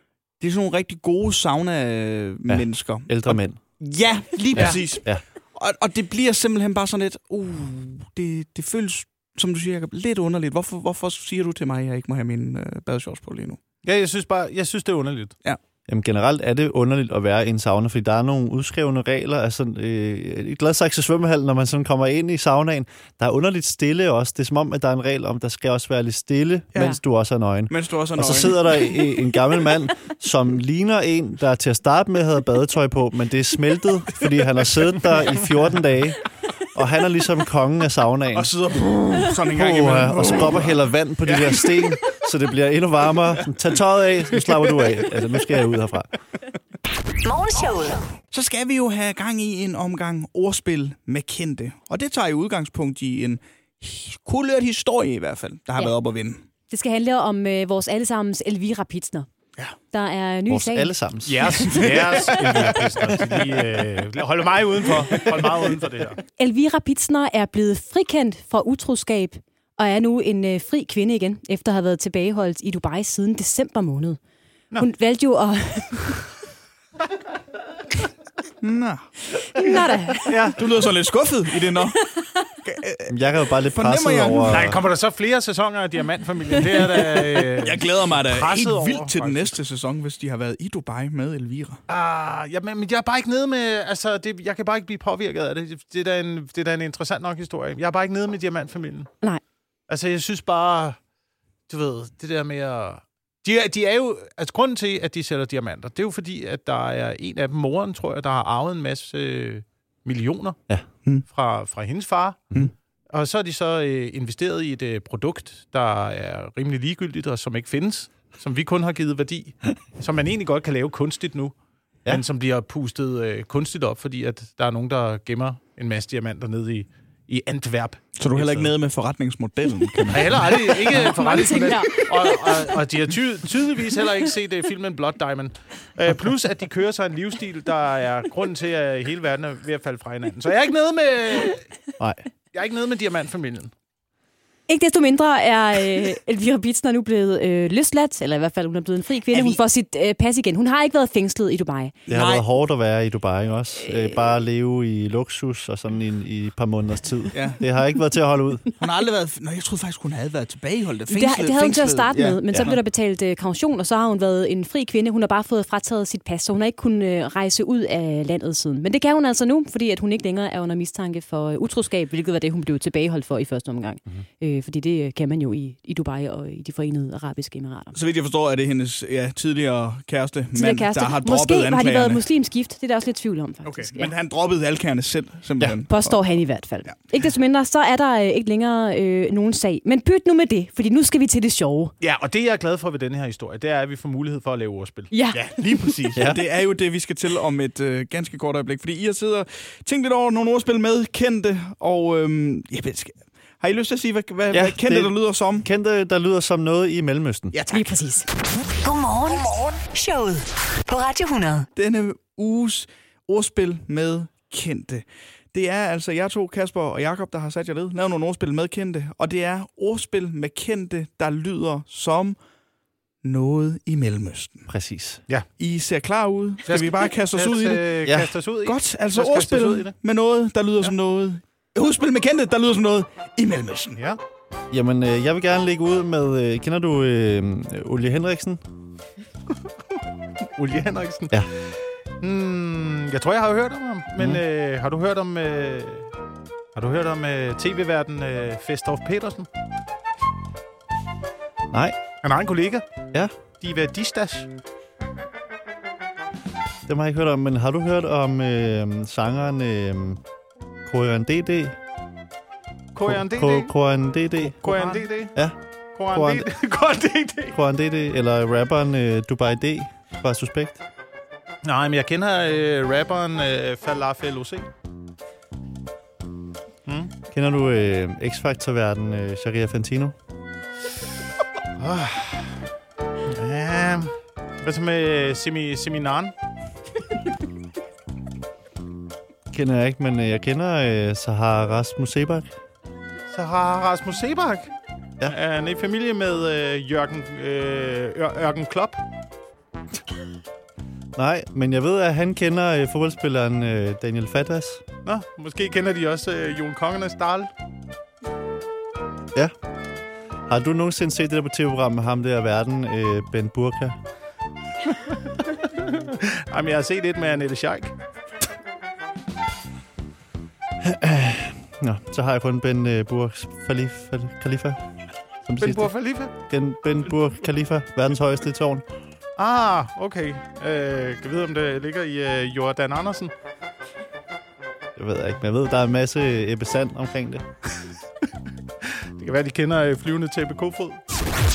det er sådan nogle rigtig gode sauna-mennesker. Ældre mænd. Ja, lige Ja. præcis. Ja. Og, og det bliver simpelthen bare sådan lidt, uh, det, det føles, som du siger, Jacob, lidt underligt. Hvorfor, hvorfor siger du til mig, at jeg ikke må have min øh, badeshorts på lige nu? Ja, jeg synes bare, jeg synes, det er underligt. Jamen generelt er det underligt at være i en sauna, fordi der er nogle udskrevne regler. Altså, øh, I Gladsaxe svømmehal, når man sådan kommer ind i saunaen, der er underligt stille også. Det er som om, at der er en regel om, der skal også være lidt stille, Ja. ja. mens du også er nøgen. Mens du også er Og så nøgen. sidder der øh, en gammel mand, som ligner en, der til at starte med havde badetøj på, men det er smeltet, fordi han har siddet der i 14 dage. Og han er ligesom kongen af saunaen. og sidder brrr, sådan en gang imellem. Puh, og så går op og hælder vand på de der sten, så det bliver endnu varmere. Sådan, Tag tøjet af, nu slapper du af. Altså, nu skal jeg ud herfra. Morgenshowet. Så skal vi jo have gang i en omgang ordspil med kendte. Og det tager jo udgangspunkt i en kulørt historie i hvert fald, der har Ja. været op at vinde. Det skal handle om øh, vores allesammens Elvira Pitsner. Ja. Der er ny Vores sag. allesammens. Jeres, jeres Elvira Pitsner. Så lige, øh, hold mig udenfor. Hold meget udenfor det her. Elvira Pitsner er blevet frikendt for utroskab og er nu en øh, fri kvinde igen, efter at have været tilbageholdt i Dubai siden december måned. Nå. Hun valgte jo at... Nå. Nå da. Ja. Du lyder så lidt skuffet i det, nå. Jeg er jo bare lidt Fornemmer presset jeg? over... Nej, kommer der så flere sæsoner af Diamantfamilien? Det er da... Øh, Jeg glæder mig da Presset helt over, vildt til den faktisk. næste sæson, hvis de har været i Dubai med Elvira. ah, ja, men, men jeg er bare ikke nede med... Altså, det, jeg kan bare ikke blive påvirket af det. Det er, da en, det er da en interessant nok historie. Jeg er bare ikke nede med Diamantfamilien. Nej. Altså, jeg synes bare... Du ved, det der med at... De er, de er jo... Altså, grunden til, at de sælger diamanter, det er jo fordi, at der er en af dem, moren, tror jeg, der har arvet en masse øh, millioner Ja. Mm. fra, fra hendes far. Mm. Og så er de så øh, investeret i et øh, produkt, der er rimelig ligegyldigt, og som ikke findes, som vi kun har givet værdi, som man egentlig godt kan lave kunstigt nu, ja. Ja. men som bliver pustet øh, kunstigt op, fordi at der er nogen, der gemmer en masse diamanter nede i, i Antwerp. Så du er heller ikke nede med forretningsmodellen, kan man. Jeg har heller aldrig ikke Mange ting forretning der. og, og, og de har ty- tydeligvis heller ikke set uh, filmen Blood Diamond. Uh, plus, at de kører sig en livsstil, der er grunden til, at hele verden er ved at falde fra hinanden. Så jeg er ikke nede med, Nej. jeg er ikke nede med diamantfamilien. Ikke desto mindre er øh, Elvira Bitsner nu blevet øh, løsladt, eller i hvert fald hun er blevet en fri kvinde. Er vi- Hun får sit øh, pas igen. Hun har ikke været fængslet i Dubai. Det har Nej. Nej. været hårdt at være i Dubai ikke også. Øh, bare at leve i luksus og sådan i, en- i et par måneders tid. Ja. Det har ikke været til at holde ud. Hun har aldrig været... Nå, jeg troede faktisk, hun havde været tilbageholdt. Det, har- det havde hun til at fængslet. starte Ja. med, men så blev der betalt øh, kaution, og så har hun været en fri kvinde. Hun har bare fået frataget sit pas, så hun har ikke kunnet øh, rejse ud af landet siden. Men det kan hun altså nu, fordi at hun ikke længere er under mistanke for øh, utroskab, hvilket var det, hun blev tilbageholdt for i første omgang. Mhm. Mm-hmm. Øh, fordi det øh, kan man jo i, i Dubai og i de forenede arabiske emirater. Så vidt jeg forstår, er det hendes ja, tidligere kæreste, Tidligere mand, kæreste. der har droppet altså- Måske har de anklagerne. været muslimsk gift, det er der også lidt tvivl om Okay, faktisk. men han droppede alkagerne selv, simpelthen. Ja. Påstår han i hvert fald. Ja. Ikke desto mindre, så er der øh, ikke længere øh, nogen sag. Men byt nu med det, fordi nu skal vi til det sjove. Ja, og det, jeg er glad for ved den her historie, det er, at vi får mulighed for at lave ordspil. Ja. Ja, lige præcis. ja. Det er jo det, vi skal til om et øh, ganske kort øjeblik. Fordi I har siddet og tænkt lidt over nogle ordspil med kendte, og øhm, jeg ved, skal... har I lyst til at sige, hvad, hvad, ja, Ja, hvad kendte det... det- der lyder som? Kendte, der lyder som noget i Mellemøsten. Ja, Lige præcis. Godmorgen. Godmorgen. Showet på Radio 100. Denne uges ordspil med kendte. Det er altså jer to, Kasper og Jakob, der har sat jer ned, lavet nogle ordspil med kendte, og det er ordspil med kendte, der lyder som noget i Mellemøsten. Præcis. I ser klar ud. Skal vi bare kaste os Lad ud i det? øh, Ja. kaste os ud i det. Godt, altså Lad os kaste os ud i ordspil det. med noget, der lyder ja. som noget. Ordspil med kendte, der lyder som noget i Mellemøsten. Ja. Jamen, øh, jeg vil gerne lægge ud med... Øh, kender du øh, Olie Henriksen? Ole Henriksen. Ja. Mhm. Hmm, jeg tror, jeg har hørt om ham. Men mm. øh, har du hørt om... Øh, har du hørt om øh, tv-verden øh, Festorf Petersen? Nej. Han har en kollega. Ja, Diva Distas. dem har jeg ikke hørt om. Men har du hørt om øh, sangeren øh, Koran DD? Koran DD. Koran DD? Koran DD. Ja, Koran Koran- DD. Koran DD. Koran DD. Eller rapperen øh, Dubai D fra Suspekt. Nej, men jeg kender øh, rapperen øh, Falafel OC. Kender du øh, X-Factor-verden øh, Sharia Fantino? Ja. Hvad så med øh, Semi, Seminaren? Kender jeg ikke, men øh, jeg kender øh, Sahara Rasmus Sebak. Så har Rasmus Sebak. Ja. Er han i familie med øh, Jørgen, øh, Ør- Ørken Klopp? Nej, men jeg ved, at han kender øh, fodboldspilleren øh, Daniel Fadas. Nå, måske kender de også øh, Jon Kongernes Dahl. Ja. Har du nogensinde set det der på tv-program med ham der i verden, øh, Ben Burka? Jamen, jeg har set et med Annette Scheik. Nå, så har jeg kun Ben øh, Burk Falif, Fal, Khalifa. Som det Ben sidste. Burf Khalifa. Ben, ben Burk Khalifa, verdens højeste tårn. Ah, okay. Øh, kan vide, om det ligger i øh, Jordan Andersen? Jeg ved ikke, men jeg ved, der er en masse øh, Ebbe Sand omkring det. Det kan være, de kender øh, flyvende tæppe Kofod.